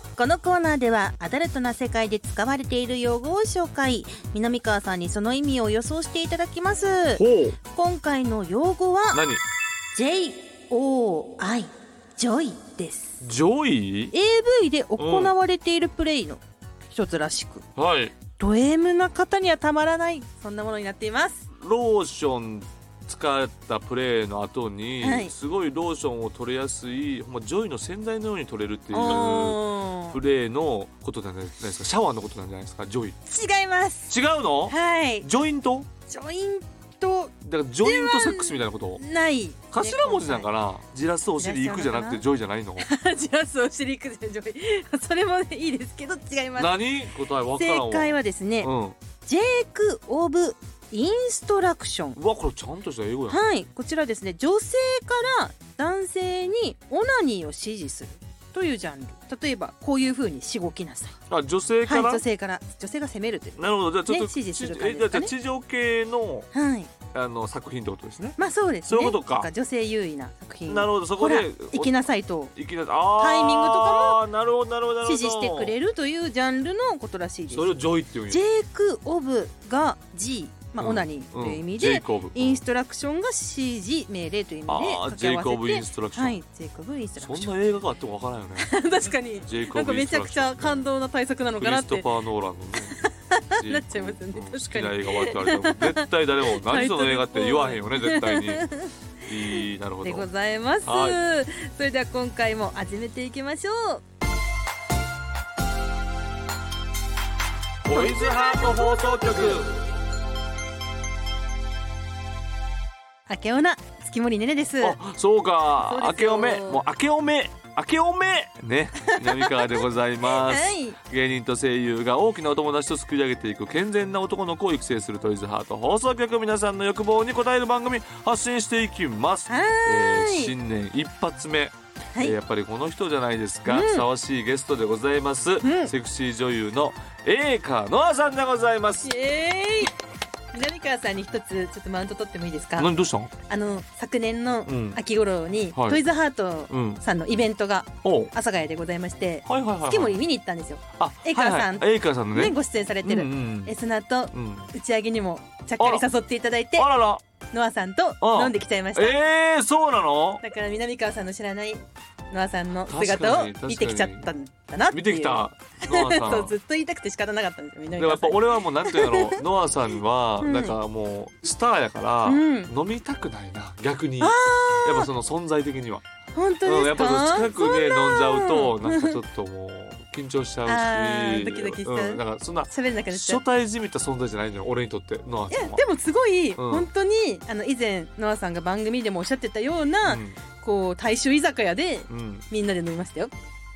このコーナーではアダルトな世界で使われている用語を紹介南川さんにその意味を予想していただきますほう今回の用語は何 JOI ジョイですジョイ AV で行われているプレイの一つらしく、はいド M な方にはたまらないそんなものになっていますローション使ったプレーの後に、はいすごいローションを取れやすい、ほんまジョイの洗剤のように取れるっていうおプーレーのことなんじゃないですかシャワーのことなんじゃないですかジョイ違います違うの、はいジョイントジョイントだからジョイントセックスみたいなことない頭文字なんかなじらすお尻行くじゃなくてジョイじゃないのジラスを知りくぜジョイそれもねいいですけど違います何答えわからんわ正解はですね、うんジェイク・オブ・インストラクションうわこれちゃんとした英語やんはいこちらですね女性から男性にオナニーを指示するというジャンル例えばこういうふうにしごきなさいあ女性はかいら、女性から女性が責めるというなるほどじゃあちょっと、ね指示する地感じえですじゃかあね地上系のはいあの作品ってことですねまあそうですねそういうことかなん女性優位な作品なるほどそこでほら行きなさいといきなりあータイミングとかなるほどなるほどなるほど指示してくれるというジャンルのことらしいですそれをジョイっていうんやジェイク・オブが G、まあ、うんオナニーという意味ジェで、イコブインストラクションが CG 命令という意味であー掛け合わせてジェイコブインストラクションはいジェイコブインストラそクシんョンな映画があってもわからんよね 確かにジェイコブなんかめちゃくちゃ感動な対策なのクかなリっストてファー・ノーランのねジェイコブなっちゃいますよねうん確かに好きな映画はって言われても絶対誰も何その映画って言わへんよね絶対にいいなるほでごどざいます、はそれでは今回も始めていきましょうボイズハート放送局明けおな月森ねねですあそうかそう明ですけよおめもう明けおめ明けおめね南川でございますはい芸人と声優が大きなお友達と作り上げていく健全な男の子を育成するトイズハート放送局皆さんの欲望に応える番組発信していきます、はーいー新年一発目、はいえーやっぱりこの人じゃないですか、うんふさわしいゲストでございます、んセクシー女優のエーカーノアさんでございますイエーイ南川さんに一つちょっとマウント取ってもいいですか何どうしたのあの昨年のうん秋頃に、はいトイズハートうんさんのイベントがおう阿佐ヶ谷でございまして、はいはいはい、はい、月森見に行ったんですよ、あエーカーさんはいはい、エーカーさんのねねご出演されてる、うんうんえその後うんうん打ち上げにもちゃっかりあら誘っていただいてあららノアさんとあ飲んできちゃいましたえー、そうなのだから南川さんの知らないノアさんの確姿かをに確かに見てきちゃったんだなってい見うてきた ノアさんそうずっと言いたくて仕方なかったんですよで南もや川っぱさんに俺はもうなんていうの ノアさんはうんなんかもうスターやから、うん飲みたくないな逆にやっぱその存在的には本当うんでやすっぱそかの近くで飲んじゃうそとんななんかちょっともう緊張しちゃうし、あードキドキしちゃうんなんかそんな喋れなくなっちゃう初対じみた存在じゃないのよ俺にとってノアいやさんはで。もすごい、うん本当にあの以前ノアさんが番組でもおっしゃってたような、こう大衆居酒屋でうんうん、みんなで飲みましたよ